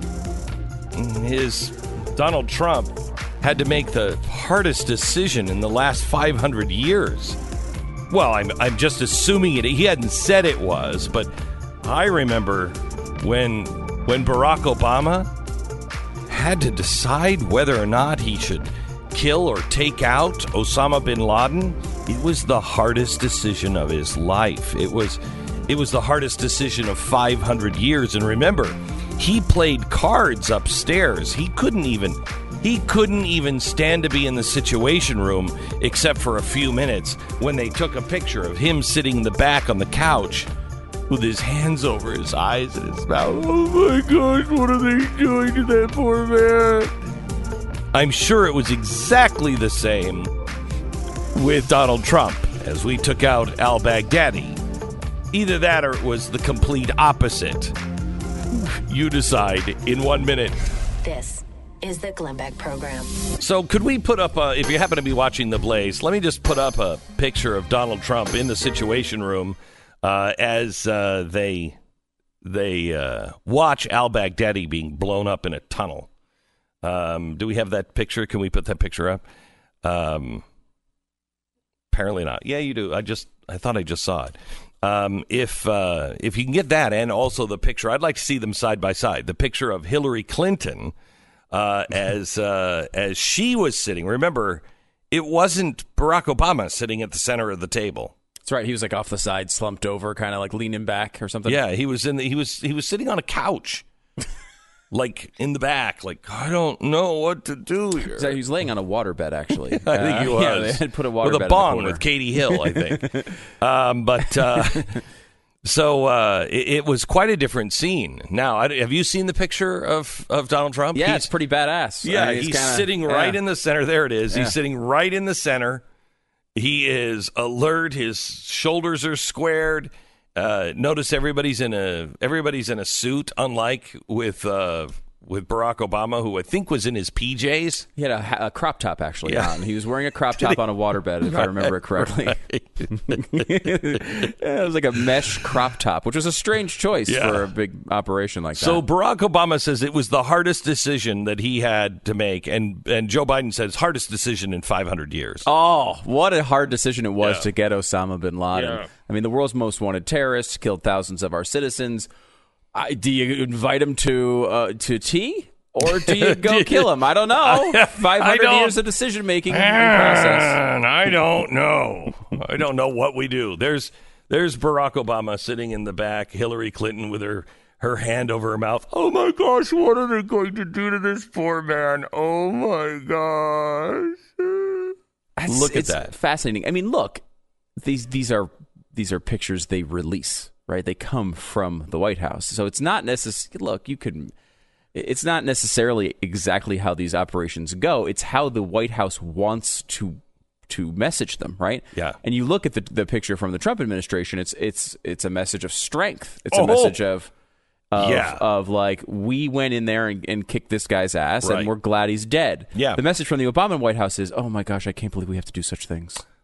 Mm, his Donald Trump had to make the hardest decision in the last 500 years. Well, I'm, I'm just assuming it. He hadn't said it was, but I remember when when Barack Obama had to decide whether or not he should kill or take out Osama bin Laden. It was the hardest decision of his life. It was it was the hardest decision of 500 years and remember, he played cards upstairs. He couldn't even he couldn't even stand to be in the situation room except for a few minutes when they took a picture of him sitting in the back on the couch with his hands over his eyes and his mouth. Oh my gosh, what are they doing to that poor man? I'm sure it was exactly the same with Donald Trump as we took out al Baghdadi. Either that or it was the complete opposite. You decide in one minute. This is the Glenn Beck program. So, could we put up, a, if you happen to be watching The Blaze, let me just put up a picture of Donald Trump in the Situation Room uh, as uh, they they uh, watch al Baghdadi being blown up in a tunnel. Um, do we have that picture? Can we put that picture up? Um, apparently not. Yeah, you do. I just I thought I just saw it. Um, if uh, if you can get that and also the picture, I'd like to see them side by side. The picture of Hillary Clinton uh, as uh, as she was sitting. Remember, it wasn't Barack Obama sitting at the center of the table. That's right. He was like off the side, slumped over, kind of like leaning back or something. Yeah, he was in. The, he was he was sitting on a couch, like in the back. Like I don't know what to do here. He was laying on a waterbed, actually. I think he Uh, was. Yeah, they had put a waterbed with a bong with Katie Hill, I think. um, but uh, so uh, it, it was quite a different scene. Now, I, have you seen the picture of of Donald Trump? Yeah, He's- it's pretty badass. yeah, I mean, he's kinda- sitting yeah. right in the center. There it is. Yeah. He's sitting right in the center. He is alert. His shoulders are squared. Uh, notice everybody's in a everybody's in a suit, unlike with uh, with Barack Obama, who I think was in his PJs. He had a, a crop top actually Yeah. on. He was wearing a crop top on a waterbed, if I remember it correctly. Yeah, it was like a mesh crop top, which was a strange choice Yeah. for a big operation like that. So. Barack Obama says it was the hardest decision that he had to make, and and Joe Biden says hardest decision in 500 years. Oh, what a hard decision it was Yeah. to get Osama bin Laden. I mean, the world's most wanted terrorist killed thousands of our citizens. I, do you invite him to uh, to tea? Or do you go kill him? I don't know. Five hundred years of decision making process. And I don't know. I don't know what we do. There's there's Barack Obama sitting in the back, Hillary Clinton with her her hand over her mouth. Oh my gosh, what are they going to do to this poor man? Oh my gosh. That's- Look at it's that. Fascinating. I mean, look, these these are these are pictures they release, right? They come from the White House, so it's not necessarily. Look, you could. It's not necessarily exactly how these operations go. It's how the White House wants to to message them, right? Yeah. And you look at the the picture from the Trump administration. It's it's it's a message of strength. It's Oh. a message of. Of, Yeah. of like we went in there and, and kicked this guy's ass Right. and we're glad he's dead. Yeah. The message from the Obama White House is, "Oh my gosh, I can't believe we have to do such things."